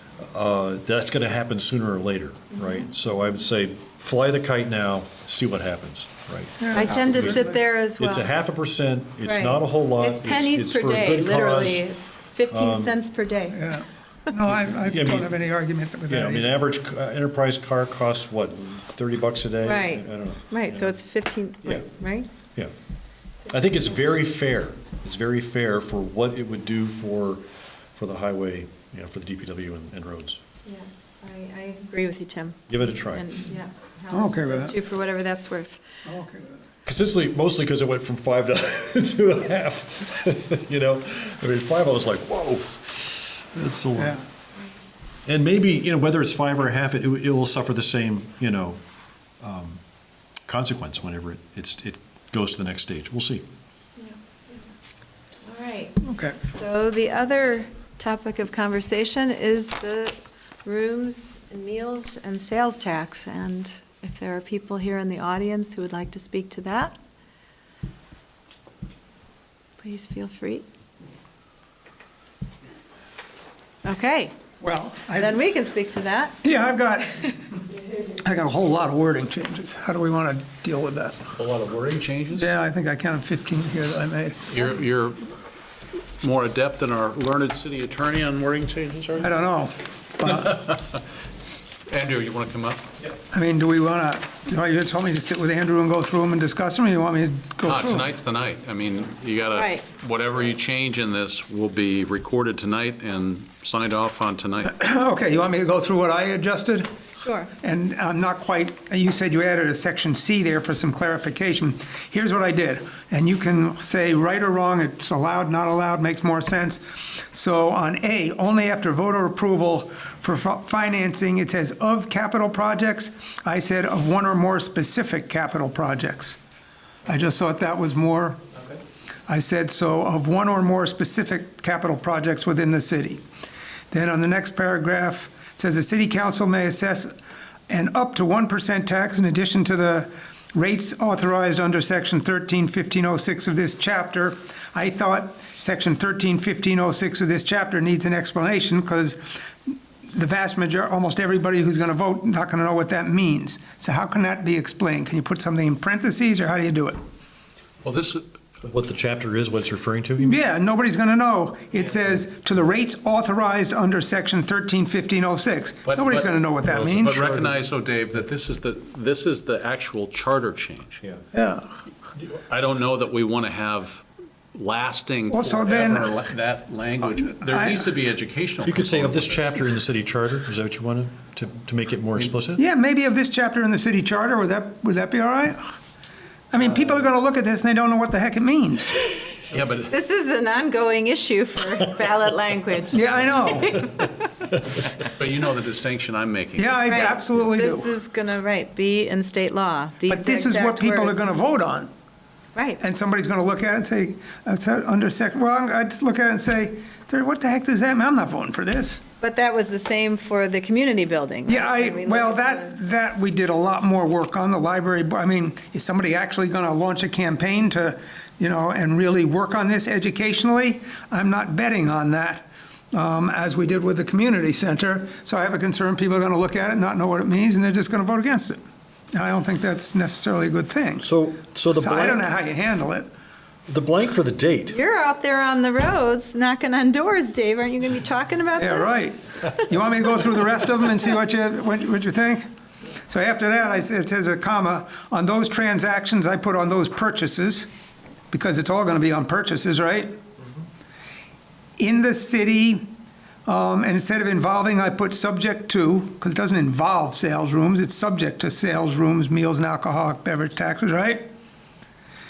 uh, that's going to happen sooner or later, Mm-hmm. right? So I would say fly the kite now, see what happens, right? I tend to sit there as well. It's a half a percent, it's Right. not a whole lot. It's pennies it's per for a day, good literally. cause. Um, It's 15 cents per day. Yeah. No, I, I Yeah, I don't mean- have any argument with Yeah, I mean, that. average c- uh, enterprise car costs, what, 30 bucks a day? Right. I don't know. Right, so it's 15, Yeah. right? Yeah. I think it's very fair. It's very fair for what it would do for, for the highway, you know, for the DPW and- and roads. Yeah, I, I agree with you, Tim. Give it a try. And, yeah. I'm okay with that. Two for whatever that's worth. I'm okay with that. Consistently, mostly because it went from five to two and a half, you know? I mean, five, I was like, whoa, that's a lot. Yeah. And maybe, you know, whether it's five or a half, it, it will suffer the same, you know, um, consequence whenever it, it's, it goes to the next stage. We'll see. All right. Okay. So the other topic of conversation is the rooms and meals and sales tax. And if there are people here in the audience who would like to speak to that, please feel free. Okay, Well, then I, we can speak to that. yeah, I've got, I got a whole lot of wording changes. How do we want to deal with that? A lot of wording changes? Yeah, I think I counted 15 here that I made. You're, you're more adept than our learned city attorney on wording changes, are I you? don't know. But, Andrew, you want to come up? I mean, do we want to, you know, you told me to sit with Andrew and go through them and discuss them, or you want me to go Ah, through? them? Tonight's the night. I mean, you gotta, Right. whatever you change in this will be recorded tonight and signed off on tonight. Okay, you want me to go through what I adjusted? Sure. And I'm not quite, you said you added a section C there for some clarification. Here's what I did, and you can say right or wrong, it's allowed, not allowed, makes more sense. So on A, only after voter approval for fi- financing, it says of capital projects. I said of one or more specific capital projects. I just thought that was more, I said so, of one or more specific capital projects within the city. Then on the next paragraph, it says the city council may assess an up to 1% tax in addition to the rates authorized under section 131506 of this chapter. I thought section 131506 of this chapter needs an explanation because the vast major, almost everybody who's going to vote not going to know what that means. So how can that be explained? Can you put something in parentheses or how do you do it? Well, this, is- What the chapter is, what it's referring to, you mean? Yeah, nobody's going to know. It says to the rates authorized under section 131506. But- Nobody's but- going to know what that Well, it's- means. but recognize, though, Dave, that this is the, this is the actual charter change. Yeah. Yeah. I don't know that we want to have lasting Well, so then- forever la- that language. There I- needs to be educational. You could say of this component chapter in the city charter, is that what you wanted, to, to make it more explicit? Yeah, maybe of this chapter in the city charter, would that, would that be all right? I mean, people are going to look at this and they don't know what the heck it means. with this. Yeah, but This is an ongoing issue for ballot language. Yeah, I know. But you know the distinction I'm making. Yeah, I Right. absolutely This do. is gonna, right, be in state law. These But this is what exact people are words. going to vote on. Right. And somebody's going to look at it and say, that's under sec, well, I'm- I'd just look at it and say, "There- what the heck does that mean? I'm not voting for this. But that was the same for the community building. Yeah, right? I, When we well, looked at that, that, we did a lot more work on the library. bo- I mean, is somebody actually going to launch a campaign to, you know, and really work on this educationally? I'm not betting on that, um, as we did with the community center. So I have a concern, people are going to look at it, not know what it means, and they're just going to vote against it. And I don't think that's necessarily a good thing. So, so the So I don't know blank, how you handle it. the blank for the date, You're out there on the roads knocking on doors, Dave. Aren't you gonna be talking about Yeah, this? right. You want me to go through the rest of them and see what you, what what you think? So after that, I said, it says a comma, on those transactions, I put on those purchases, because it's all gonna be on purchases, right? In the city, um, and instead of involving, I put subject to, because it doesn't involve sales rooms, it's subject to sales rooms, meals and alcoholic beverage taxes, right?